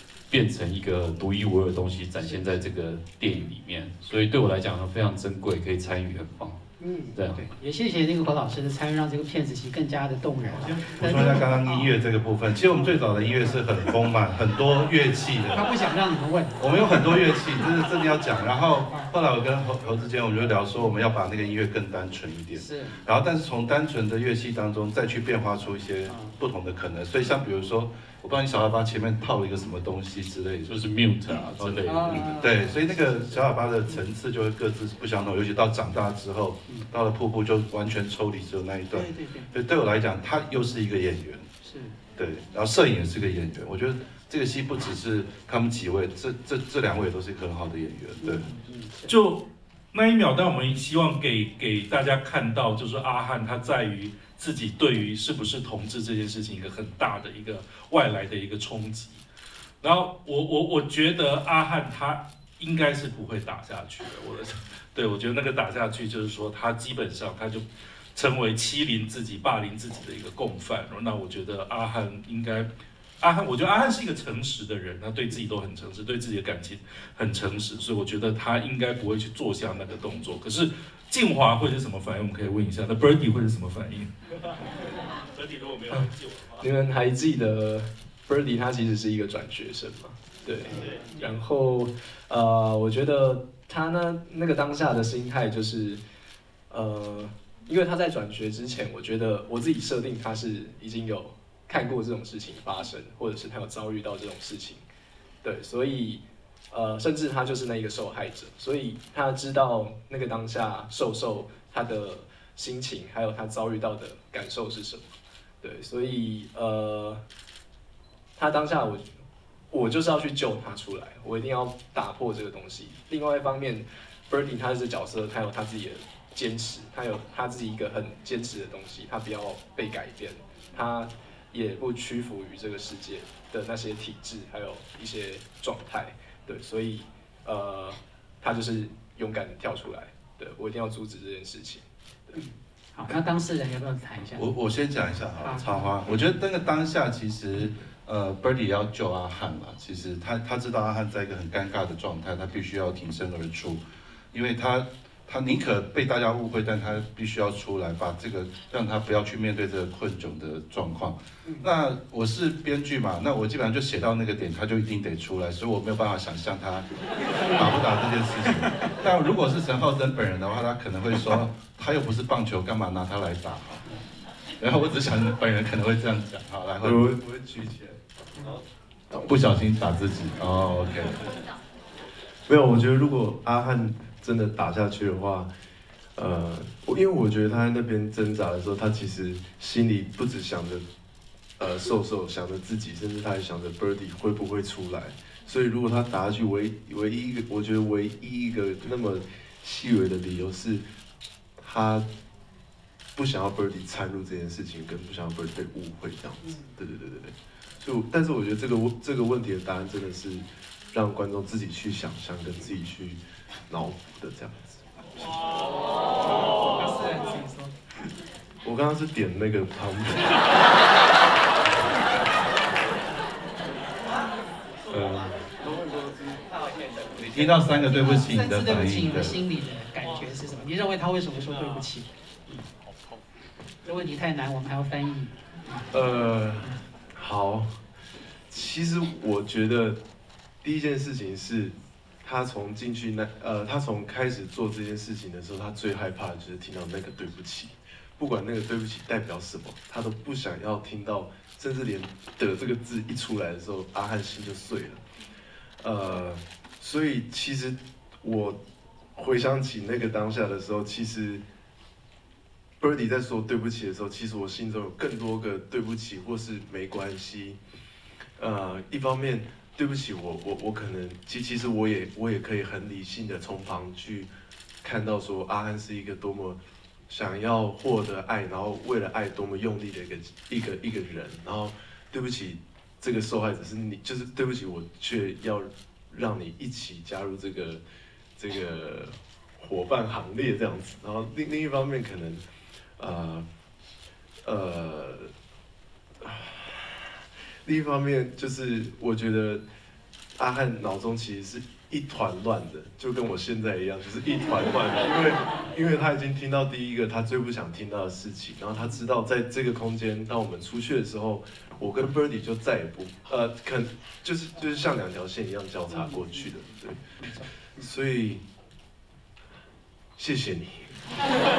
变成一个独一无二的东西，展现在这个电影里面，所以对我来讲呢非常珍贵，可以参与，很棒。嗯，对对，也谢谢那个何老师的参与，让这个片子其实更加的动人。我说一下刚刚音乐这个部分，其实我们最早的音乐是很丰满，很多乐器的。他不想让你们问。我们有很多乐器，真的真的要讲。然后后来我跟侯侯志坚，我们就聊说，我们要把那个音乐更单纯一点。是。然后，但是从单纯的乐器当中再去变化出一些不同的可能。所以，像比如说。我不知道你小喇叭前面套了一个什么东西之类，就是 mute 啊之类的。对，所以那个小喇叭的层次就会各自不相同，尤其到长大之后，到了瀑布就完全抽离只有那一段。对对对。所以对我来讲，他又是一个演员。是。对，然后摄影也是个演员。我觉得这个戏不只是他们几位，这这这两位都是很好的演员，对。就那一秒，但我们希望给给大家看到，就是阿汉他在于自己对于是不是同志这件事情一个很大的一个外来的一个冲击。然后我我我觉得阿汉他应该是不会打下去的，我的 对我觉得那个打下去就是说他基本上他就成为欺凌自己、霸凌自己的一个共犯。那我觉得阿汉应该。阿汉，我觉得阿汉是一个诚实的人，他对自己都很诚实，对自己的感情很诚实，所以我觉得他应该不会去做下那个动作。可是静华会是什么反应？我们可以问一下。那 Birdy 会是什么反应？Birdy 如果没有救的话，你们还记得 Birdy 他其实是一个转学生嘛？对。然后呃，我觉得他呢那个当下的心态就是呃，因为他在转学之前，我觉得我自己设定他是已经有。看过这种事情发生，或者是他有遭遇到这种事情，对，所以呃，甚至他就是那一个受害者，所以他知道那个当下受受他的心情，还有他遭遇到的感受是什么，对，所以呃，他当下我我就是要去救他出来，我一定要打破这个东西。另外一方面，Birdy 他是角色，他有他自己的坚持，他有他自己一个很坚持的东西，他不要被改变，他。也不屈服于这个世界的那些体制，还有一些状态，对，所以呃，他就是勇敢的跳出来，对我一定要阻止这件事情。好，那当事人要不要谈一下？我我先讲一下哈，插花。我觉得那个当下其实呃，Birdy 要救阿汉嘛，其实他他知道阿汉在一个很尴尬的状态，他必须要挺身而出，因为他。他宁可被大家误会，但他必须要出来，把这个让他不要去面对这个困窘的状况。那我是编剧嘛，那我基本上就写到那个点，他就一定得出来，所以我没有办法想象他打不打这件事情。但如果是陈浩森本人的话，他可能会说，他又不是棒球，干嘛拿他来打？然后我只想本人可能会这样讲，好，来，我会不会举起来？不小心打自己。哦，OK。没有，我觉得如果阿汉。真的打下去的话，呃，我因为我觉得他在那边挣扎的时候，他其实心里不止想着，呃，瘦瘦想着自己，甚至他还想着 Birdy 会不会出来。所以如果他打下去，唯唯一一个，我觉得唯一一个那么细微的理由是，他不想要 Birdy 参入这件事情，跟不想要 Birdy 被误会这样子。对对对对对。就但是我觉得这个问这个问题的答案真的是让观众自己去想象，跟自己去。脑补的这样子。我刚刚是点那个旁边。呃，你听到三个对不起，你的对不起，你的心里的感觉是什么？你认为他为什么说对不起？这问题太难，我们还要翻译。呃，好，其实我觉得第一件事情是。他从进去那呃，他从开始做这件事情的时候，他最害怕的就是听到那个对不起，不管那个对不起代表什么，他都不想要听到，甚至连的这个字一出来的时候，阿汉心就碎了。呃，所以其实我回想起那个当下的时候，其实 Birdy 在说对不起的时候，其实我心中有更多个对不起或是没关系。呃，一方面。对不起，我我我可能，其其实我也我也可以很理性的从旁去看到说阿汉是一个多么想要获得爱，然后为了爱多么用力的一个一个一个人，然后对不起，这个受害者是你，就是对不起，我却要让你一起加入这个这个伙伴行列这样子，然后另另一方面可能，呃呃。另一方面，就是我觉得阿汉脑中其实是一团乱的，就跟我现在一样，就是一团乱。因为，因为他已经听到第一个他最不想听到的事情，然后他知道在这个空间，当我们出去的时候，我跟 Birdy 就再也不呃，可就是就是像两条线一样交叉过去的，对。所以，谢谢你。